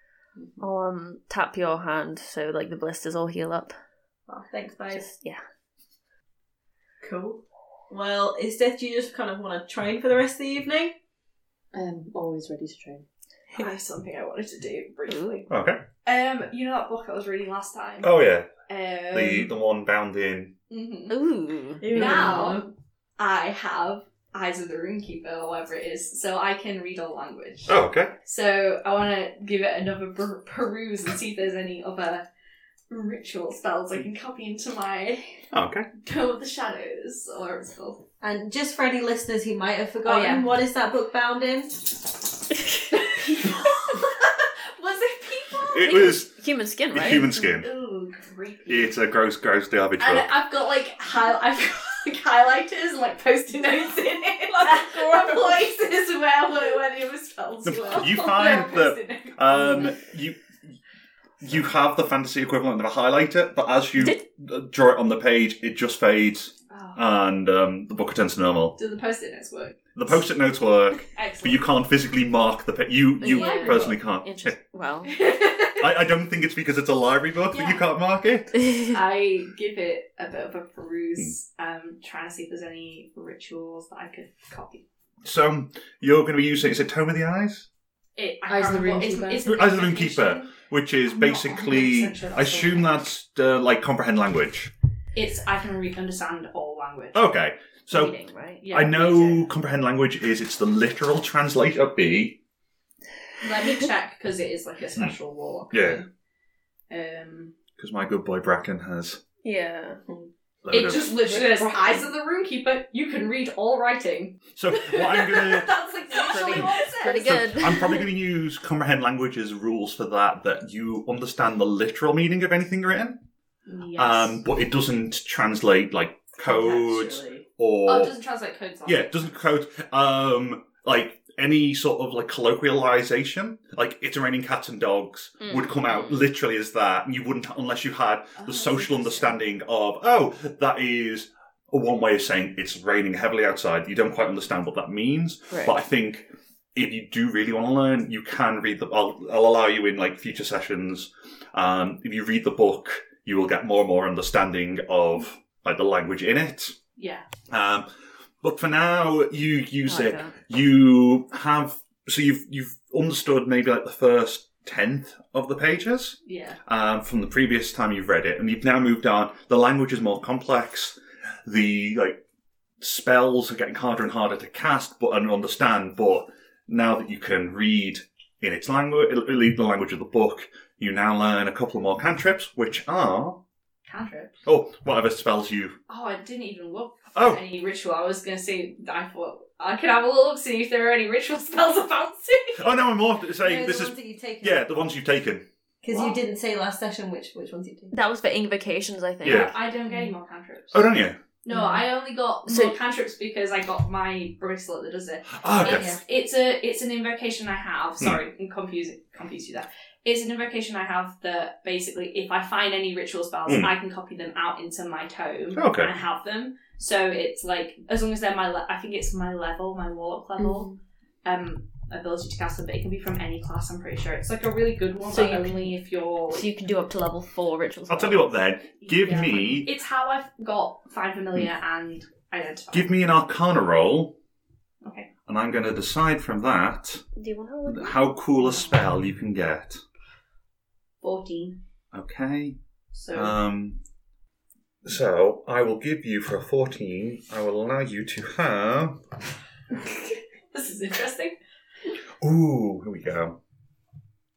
I'll um tap your hand so like the blisters all heal up. Oh, thanks, guys. Just yeah. Cool. Well, instead, you just kind of want to train for the rest of the evening? I'm Um, always ready to train. I have something I wanted to do briefly. Okay. Um, you know that book I was reading last time. Oh yeah, Um, the the one bound in. mhm. Ooh. Ooh. Now I have Eyes of the Runekeeper, or whatever it is, so I can read all language. Oh okay. So I want to give it another per- peruse and see if there's any other ritual spells I can copy into my Okay. Go of the Shadows, or whatever it's called. And just for any listeners who might have forgotten, Oh, yeah. what is that book bound in? people? Was it people? It was Human skin, right? human skin. Ooh, creepy. It's a gross, gross garbage And book. I've got like hi- I've got like highlighters and like post-it notes in it, like the Gross. places where where, where the other spells No, were. you find There are post-it notes. Um, you you have the fantasy equivalent of a highlighter, but as you Did- draw it on the page, it just fades. Oh. and um, the book returns to normal. Do the post-it notes work? The post-it notes work, Excellent. but you can't physically mark the. Pa- you you Yeah. personally can't. Interest- well, I, I don't think it's because it's a library book that Yeah. you can't mark it. I give it a bit of a peruse, Hmm. um, trying to see if there's any rituals that I could copy. So you're going to be using. Is it Tome of the Eyes? It, I Eyes can't of the remember- Roomkeeper. it's- it's Eyes of the Roomkeeper. Which is I'm not basically, 100% sure that's I assume the- that's uh, like comprehend language. It's I can re- understand all language. Okay, so reading, right? Yeah, I know reading. comprehend language is it's the literal translation of B. Let me check because it is like a special war. Hmm. Yeah. Um, Because my good boy Bracken has. Yeah. load it of- just literally says eyes of the roomkeeper. You can read all writing. So what I'm gonna. That's like literally what it says. Pretty so good. I'm probably going to use comprehend language as rules for that. That you understand the literal meaning of anything written, Yes. um, but it doesn't translate like codes Contextually. or Oh, it doesn't translate codes. yeah, it doesn't code um like any sort of like colloquialization. Like it's raining cats and dogs Mm. would come out literally as that, and you wouldn't unless you had Oh, the social interesting. understanding of oh that is one way of saying it's raining heavily outside. You don't quite understand what that means, Right. but I think if you do really want to learn, you can read the. I'll, I'll allow you in like future sessions. Um, if you read the book, you will get more and more understanding of like the language in it. Yeah. Um, but for now, you use Like it. that. You have so you've you've understood maybe like the first tenth of the pages Yeah. um, from the previous time you've read it, and you've now moved on. The language is more complex. The like spells are getting harder and harder to cast, but and understand. But now that you can read in its language, uh, read the language of the book, you now learn a couple more cantrips, which are Cantrip. oh whatever spells you Oh, I didn't even look Oh. at any ritual. I was gonna say I thought I could have a look see if there are any ritual spells about it. Oh no, I'm more saying No, this the is ones that you've taken. yeah the ones you've taken. Because you didn't say last session which which ones you did. That was for invocations, I think. Yeah. I don't get any more cantrips. Oh, don't you? No, I only got So- more cantrips because I got my bracelet that does it. Oh, Hmm. okay. It's, it's a it's an invocation I have. Sorry, I'm confusing confused you there. It's an invocation I have that basically if I find any ritual spells, Mm. I can copy them out into my tome Oh, Okay. and have them. So it's like as long as they're my le- I think it's my level, my warlock level, Mm-hmm. um, ability to cast them, but it can be from any class. I'm pretty sure it's like a really good one, So but you can- only if you're. Oh, So you can do up to level four rituals. I'll tell you what then. Give Yeah. me Hmm. It's how I've got find familiar and identify. give me an Arcana roll, okay. and I'm going to decide from that Do you want to look? how cool a spell you can get. Fourteen. Okay. So Um. So I will give you for a fourteen. I will allow you to have. this is interesting. Ooh, here we go.